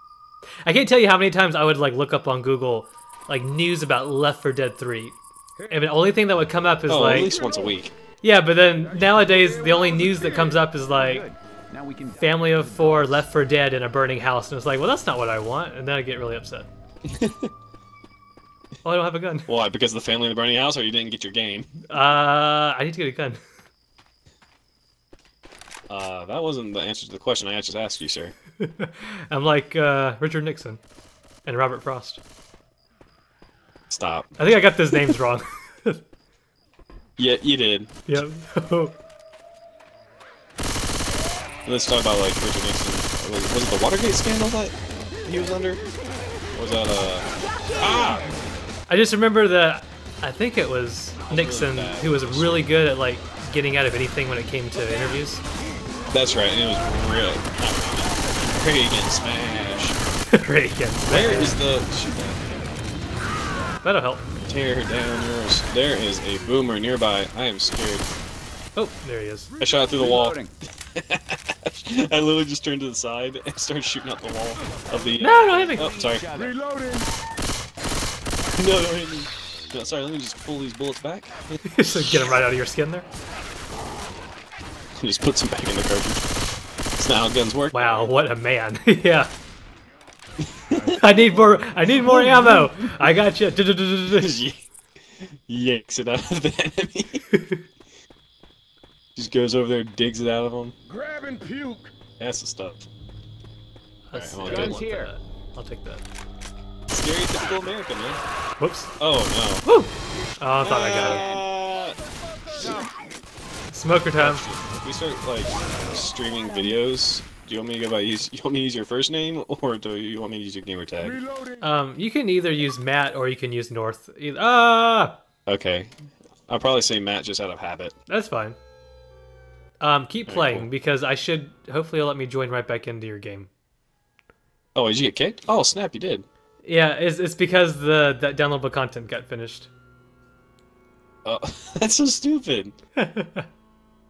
I can't tell you how many times I would like look up on Google like news about Left 4 Dead 3. And the only thing that would come up is Oh, like at least once a week. yeah, but then nowadays the only news that comes up is like Now we can. family of four left for dead in a burning house, and it's like, well, that's not what I want, and then I get really upset. oh, I don't have a gun. Why? Because of the family in the burning house, or you didn't get your game? Uh, I need to get a gun. Uh, that wasn't the answer to the question I just asked you, sir. I'm like uh, Richard Nixon and Robert Frost. Stop. I think I got those names wrong. Yeah, you did. yep. Let's talk about like Richard Nixon. Was, was it the Watergate scandal that he was under? Or was that uh? Ah! I just remember that I think it was Nixon who was really good at like getting out of anything when it came to interviews. That's right. And it was really Reagan smash. Reagan. Where is the that. That'll help. tear down yours? There is a boomer nearby. I am scared. Oh, there he is. I shot through the wall. I literally just turned to the side and started shooting out the wall of the. No, don't hit me. Oh, sorry. Reloading. No, don't hit me. No, sorry, let me just pull these bullets back. so get them right out of your skin there. just put some back in the cartridge. That's not how guns work. Wow, what a man. yeah. I need more. I need more ammo. I got you. Yanks it out of the enemy. just goes over there, digs it out of him. Grab and puke. That's the stuff. That's- Alright, I I'm want good. that. I'll take that. Stereotypical American, man. Whoops. Oh Woo! Oh, I thought I got no. it. Smoker time. If we start like streaming videos, do you want me to go by use? You want me to use your first name, or do you want me to use your gamer tag? Um, you can either use Matt or you can use North. Either, ah, Okay, I'll probably say Matt just out of habit. that's fine. Um, keep Very playing cool. because I should. Hopefully, you'll let me join right back into your game. Oh, did you get kicked? Oh, snap! You did. Yeah, it's, it's because the that downloadable content got finished. Oh, that's so stupid.